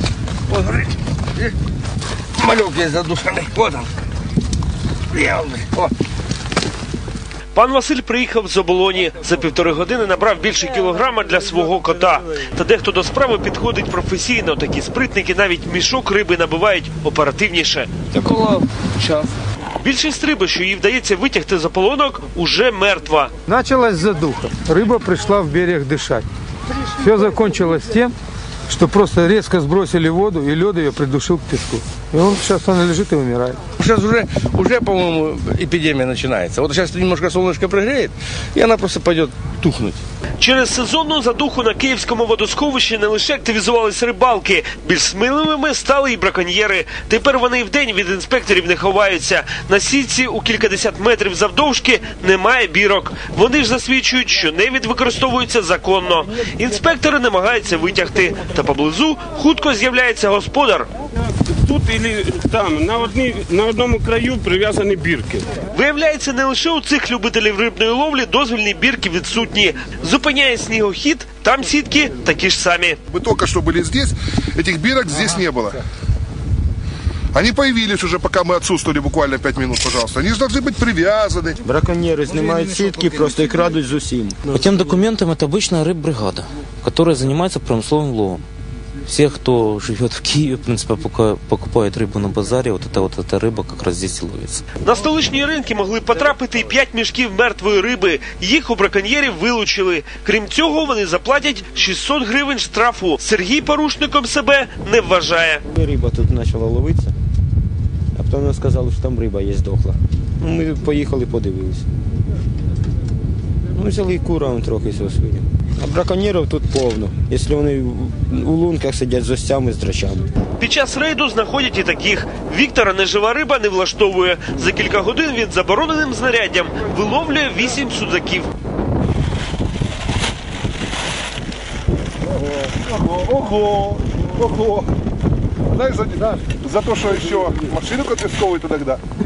Вот он. Явный. О, Пан Василь приїхав з оболоні. За півтори години набрав більше кілограма для свого кота. Та дехто до справи підходить професійно. Такі спритники навіть мішок риби набивають оперативніше. около час. Більшість риби, що їй вдається витягти за полонок, уже мертва. Началась задуха. Риба прийшла в берег дышать. Все закончилось тем, что просто резко сбросили воду, и лед ее придушил к песку. И он сейчас он лежит и умирает. Сейчас уже, уже по-моему, эпидемия начинается. Вот сейчас немножко солнышко прогреет, и она просто пойдет тухнуть. Через сезонну задуху на київському водосховищі не лише активізувались рибалки, більш сміливими стали і браконьєри. Тепер вони вдень від інспекторів не ховаються. На сітці у кількадесят метрів завдовжки немає бірок. Вони ж засвідчують, що невід використовується законно. Інспектори намагаються витягти, та поблизу хутко з'являється господар тут і там на одні, на одному краю прив'язані бірки. Виявляється, не лише у цих любителів рибної ловлі дозвільні бірки відсутні. Зупиняє снігохід, там сітки такі ж самі. Ми тільки що були здесь, цих бірок здесь не було. Они появились уже, пока мы отсутствовали буквально 5 минут, пожалуйста. Они же должны быть привязаны. Браконьеры снимают сетки, просто і крадуть зусим. По Тим документам это обычная рыббригада, которая занимается промысловым ловом. Все, кто живет в Киеве, в принципе, покупает рыбу на базаре, вот эта вот эта рыба как раз здесь и ловится. На столичні ринки могли потрапити 5 мішків мертвої риби. Їх у браконьєрів вилучили. Крім цього, вони заплатять 600 гривень штрафу. Сергій порушником себе не вважає. Риба тут почала ловитися, а потом нам сказали, що там риба є здохла. Ми поїхали, подивилися. Ну, взяли курам трохи свиня. А браконьєрів тут повно, якщо вони у лунках сидять з остями, з драчами. Під час рейду знаходять і таких. Віктора нежива риба не влаштовує. За кілька годин він забороненим знаряддям виловлює 8 судаків. Ого, ого. Знаешь, за, за то, что еще машину конфисковывают иногда.